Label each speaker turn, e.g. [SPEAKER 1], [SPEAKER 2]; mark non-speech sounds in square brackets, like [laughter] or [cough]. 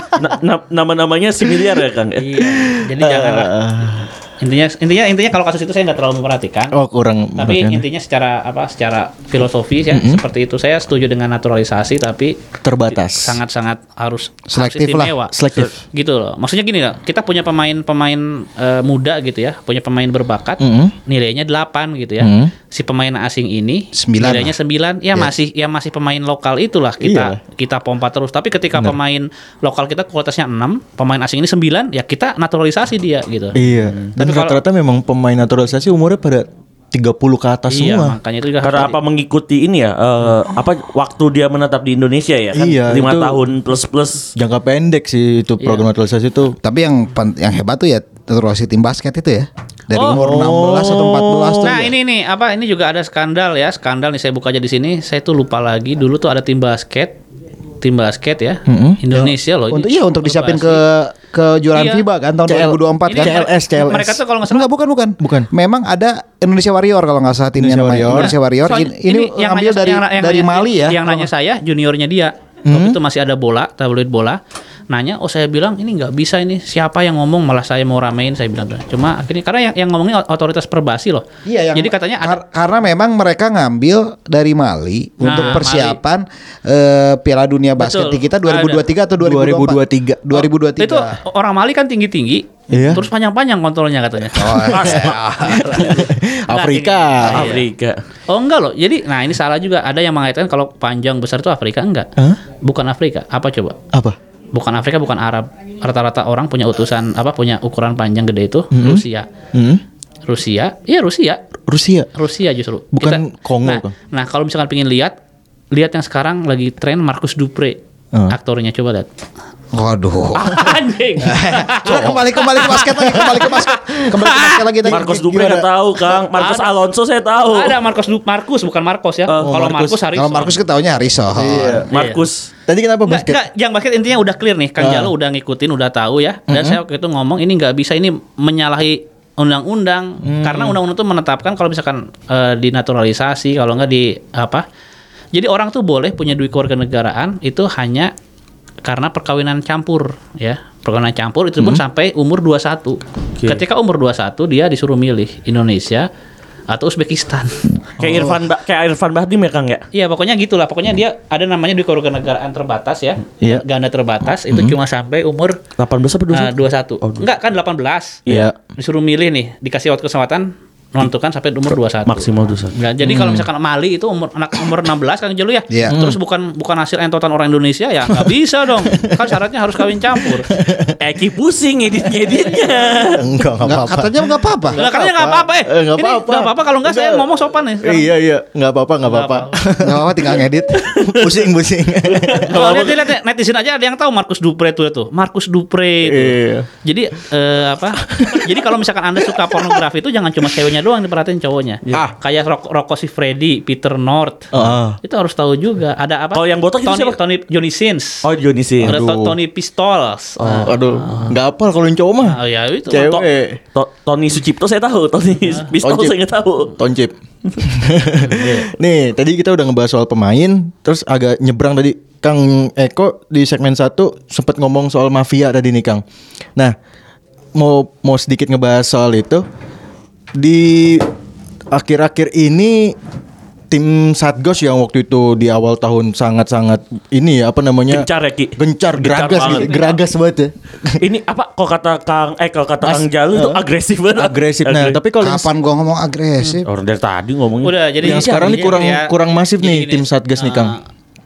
[SPEAKER 1] Na- na- nama-namanya similar ya Kang.
[SPEAKER 2] iya jadi
[SPEAKER 1] Eh.
[SPEAKER 2] janganlah intinya intinya intinya kalau kasus itu saya nggak terlalu memperhatikan
[SPEAKER 3] [laughs] Oh kurang.
[SPEAKER 2] tapi
[SPEAKER 3] perhatian.
[SPEAKER 2] intinya secara apa secara filosofis ya seperti itu saya setuju dengan naturalisasi tapi
[SPEAKER 3] terbatas.
[SPEAKER 2] sangat-sangat harus
[SPEAKER 4] Selektif lah,
[SPEAKER 2] istimewa.
[SPEAKER 3] selektif.
[SPEAKER 2] gitu loh maksudnya gini loh kita punya pemain-pemain eh, muda gitu ya punya pemain berbakat
[SPEAKER 3] Mhm.
[SPEAKER 2] nilainya 8 gitu ya
[SPEAKER 3] Mhm.
[SPEAKER 2] si pemain asing ini
[SPEAKER 4] Sembilan
[SPEAKER 2] nilainya 9 ya masih ya masih pemain lokal itulah kita kita pompa terus tapi ketika pemain lokal kita kualitasnya 6 pemain asing ini 9 ya kita naturalisasi dia gitu
[SPEAKER 3] Iya. Dan
[SPEAKER 2] Tapi kalau-
[SPEAKER 3] rata-rata memang pemain naturalisasi umurnya pada 30 ke atas
[SPEAKER 2] iya
[SPEAKER 3] semua.
[SPEAKER 2] makanya itu juga harus
[SPEAKER 1] Karena
[SPEAKER 2] tadi.
[SPEAKER 1] apa mengikuti ini ya eh, apa waktu dia menetap di Indonesia ya kan
[SPEAKER 3] Iya,
[SPEAKER 1] lima
[SPEAKER 3] itu-
[SPEAKER 1] tahun plus plus
[SPEAKER 3] Jangka pendek sih
[SPEAKER 2] Iya.
[SPEAKER 3] itu program naturalisasi itu.
[SPEAKER 2] [laughs]
[SPEAKER 4] tapi yang pen- yang hebat tuh ya naturalisasi tim basket itu ya. Dari
[SPEAKER 2] Oh.
[SPEAKER 4] umur 16 atau 14 tuh.
[SPEAKER 2] Nah ini nih apa ini juga ada skandal ya skandal nih saya buka aja di sini saya tuh lupa lagi dulu tuh ada tim basket tim basket ya Indonesia loh
[SPEAKER 4] untuk iya untuk disiapin ke ke juaraan
[SPEAKER 2] Iya.
[SPEAKER 4] FIBA kan tahun 2024 kan.
[SPEAKER 2] CLS CLS mereka tuh kalau nggak salah
[SPEAKER 4] Enggak bukan bukan.
[SPEAKER 3] Bukan.
[SPEAKER 4] Memang ada Indonesia Warrior kalau nggak salah timnya
[SPEAKER 3] Indonesia
[SPEAKER 4] namanya.
[SPEAKER 3] Warrior.
[SPEAKER 4] Indonesia Warrior.
[SPEAKER 2] Soalnya
[SPEAKER 4] Ini, ini, ngambil
[SPEAKER 2] nanya-
[SPEAKER 4] dari
[SPEAKER 2] yang- yang
[SPEAKER 4] dari
[SPEAKER 2] nanya-
[SPEAKER 4] Mali ya.
[SPEAKER 2] Yang nanya saya juniornya dia. Waktu itu masih ada bola, tabloid bola. Nanya, oh saya bilang ini nggak bisa ini siapa yang ngomong malah saya mau ramein saya bilang. Cuma akhirnya karena yang, yang ngomongnya otoritas perbasi loh.
[SPEAKER 4] Iya, yang-
[SPEAKER 2] Jadi katanya ada
[SPEAKER 4] kar- karena memang mereka ngambil dari Mali
[SPEAKER 2] Nah,
[SPEAKER 4] untuk
[SPEAKER 2] Mali.
[SPEAKER 4] persiapan eh, Piala Dunia basket
[SPEAKER 2] Betul.
[SPEAKER 4] di kita 2023 atau
[SPEAKER 3] 2023.
[SPEAKER 4] 2024? 2023.
[SPEAKER 2] itu orang Mali kan tinggi-tinggi,
[SPEAKER 3] Iya.
[SPEAKER 2] terus panjang-panjang kontrolnya katanya.
[SPEAKER 4] Oh,
[SPEAKER 3] Afrika.
[SPEAKER 2] Iya.
[SPEAKER 1] Afrika.
[SPEAKER 2] Oh enggak loh. Jadi nah ini salah juga. Ada yang mengaitkan kalau panjang besar itu Afrika enggak.
[SPEAKER 3] Hah?
[SPEAKER 2] Bukan Afrika. Apa coba?
[SPEAKER 3] Apa?
[SPEAKER 2] Bukan Afrika, bukan Arab. Rata-rata orang punya utusan apa punya ukuran panjang gede itu Rusia.
[SPEAKER 3] Hmm?
[SPEAKER 2] Rusia, iya Rusia,
[SPEAKER 3] Rusia.
[SPEAKER 2] Rusia justru.
[SPEAKER 3] Bukan Kongo,
[SPEAKER 2] Nah,
[SPEAKER 3] Kang.
[SPEAKER 2] nah kalau misalkan pengen lihat, lihat yang sekarang lagi tren Markus Dupre,
[SPEAKER 3] Hmm.
[SPEAKER 2] aktornya coba lihat.
[SPEAKER 4] Waduh.
[SPEAKER 2] Anjing.
[SPEAKER 4] Coba kembali kembali ke basket lagi, kembali ke basket. Kembali ke basket lagi tadi.
[SPEAKER 1] Marcos Dupe
[SPEAKER 4] Gimana?
[SPEAKER 1] nggak tahu Kang Marcos Alonso saya tahu
[SPEAKER 2] Ada Marcos Du- Marcus bukan Marcos ya.
[SPEAKER 1] Oh,
[SPEAKER 2] Kalau
[SPEAKER 1] Marcus.
[SPEAKER 2] Marcus hari
[SPEAKER 4] Kalau Markus ketahuannya Harrison.
[SPEAKER 1] Marcus
[SPEAKER 3] Tadi kenapa
[SPEAKER 2] Nggak,
[SPEAKER 3] basket?
[SPEAKER 2] nggak, yang basket intinya udah clear nih. Kang Jalo udah ngikutin, udah tahu ya. Dan saya waktu itu ngomong ini nggak bisa ini menyalahi undang-undang karena undang-undang itu menetapkan kalau misalkan eh, dinaturalisasi kalau nggak di apa. Jadi orang tuh boleh punya duit kewarganegaraan itu hanya karena perkawinan campur ya. Perkawinan campur itu pun sampai umur 21. Ketika umur 21 dia disuruh milih Indonesia atau Uzbekistan.
[SPEAKER 1] kayak Irfan Ba- kayak Irfan Bahdim ya Kang ya
[SPEAKER 2] Iya pokoknya gitulah pokoknya dia ada namanya duit kewarganegaraan terbatas ya
[SPEAKER 3] Iya. Mm-hmm.
[SPEAKER 2] ganda terbatas itu cuma sampai umur
[SPEAKER 1] 18 apa
[SPEAKER 2] eh, 21
[SPEAKER 1] 21?
[SPEAKER 2] enggak kan 18
[SPEAKER 3] Oh, Iya.
[SPEAKER 2] disuruh milih nih dikasih waktu kesempatan menentukan sampai umur 21
[SPEAKER 1] maksimal 21.
[SPEAKER 2] Nggak, jadi
[SPEAKER 3] Hmm.
[SPEAKER 2] kalau misalkan Mali itu umur anak umur 16 kan jelu ya
[SPEAKER 4] Iya.
[SPEAKER 2] terus bukan bukan hasil entotan orang Indonesia ya nggak bisa dong kan syaratnya harus kawin campur
[SPEAKER 1] [laughs] Eki pusing edit-editnya
[SPEAKER 3] Enggak, enggak
[SPEAKER 4] Nggak,
[SPEAKER 3] apa-apa.
[SPEAKER 4] katanya nggak apa-apa.
[SPEAKER 2] Nah, karena nggak apa-apa eh
[SPEAKER 3] Eh, nggak
[SPEAKER 2] Ini
[SPEAKER 3] apa-apa.
[SPEAKER 2] nggak apa-apa kalau nggak saya
[SPEAKER 3] Udah.
[SPEAKER 2] ngomong sopan nih sekarang.
[SPEAKER 3] Iya, iya, enggak apa-apa, enggak apa-apa.
[SPEAKER 4] Nggak apa-apa tinggal ngedit.
[SPEAKER 3] [laughs] pusing,
[SPEAKER 2] [laughs]
[SPEAKER 3] pusing.
[SPEAKER 2] Kalau lihat lihat netizen aja ada yang tahu Markus Dupre itu tuh. Markus Dupre itu.
[SPEAKER 3] Iya.
[SPEAKER 2] Jadi eh, apa? Jadi kalau misalkan Anda suka pornografi itu jangan cuma ceweknya doang diperhatiin cowoknya.
[SPEAKER 3] Ah.
[SPEAKER 2] Kayak Rok Rocco si Freddy, Peter North.
[SPEAKER 3] Heeh.
[SPEAKER 2] Itu harus tahu juga. Ada apa?
[SPEAKER 1] Kalau yang botak itu
[SPEAKER 2] Tony,
[SPEAKER 1] siapa?
[SPEAKER 2] Tony Johnny Sins.
[SPEAKER 1] oh Johnny sih
[SPEAKER 2] ada
[SPEAKER 3] iya. aduh.
[SPEAKER 2] To- Tony Pistols.
[SPEAKER 3] Oh, aduh, enggak apal kalau yang cowok mah.
[SPEAKER 2] Ah, ya itu.
[SPEAKER 1] To-
[SPEAKER 3] Cewek.
[SPEAKER 1] To- Tony Sucipto saya tahu Tony Pistol
[SPEAKER 3] Tonjip.
[SPEAKER 1] saya nggak tahu
[SPEAKER 3] Toncip. Nih, tadi kita udah ngebahas soal pemain, terus agak nyebrang tadi Kang Eko di segmen 1 sempat ngomong soal mafia tadi nih Kang. Nah, mau mau sedikit ngebahas soal itu di akhir-akhir ini tim Satgas yang waktu itu di awal tahun sangat-sangat ini ya apa namanya?
[SPEAKER 1] Gencar ya, Ki?
[SPEAKER 3] Gencar, [laughs]
[SPEAKER 1] Gencar
[SPEAKER 3] geragas
[SPEAKER 1] banget.
[SPEAKER 3] gitu, geragas banget ya.
[SPEAKER 1] ini apa kalau kata Kang eh kalau kata Kang Jalu itu agresif banget
[SPEAKER 3] Agresif. Nah, tapi kalau yang-
[SPEAKER 4] Kapan gua ngomong agresif?
[SPEAKER 1] orang dari tadi ngomongnya
[SPEAKER 2] Udah jadi
[SPEAKER 3] yang sekarang nih
[SPEAKER 2] jadi
[SPEAKER 3] kurang
[SPEAKER 2] ya,
[SPEAKER 3] kurang masif
[SPEAKER 2] gini,
[SPEAKER 3] nih
[SPEAKER 2] gini.
[SPEAKER 3] tim Satgas nih Kang.
[SPEAKER 2] Eh,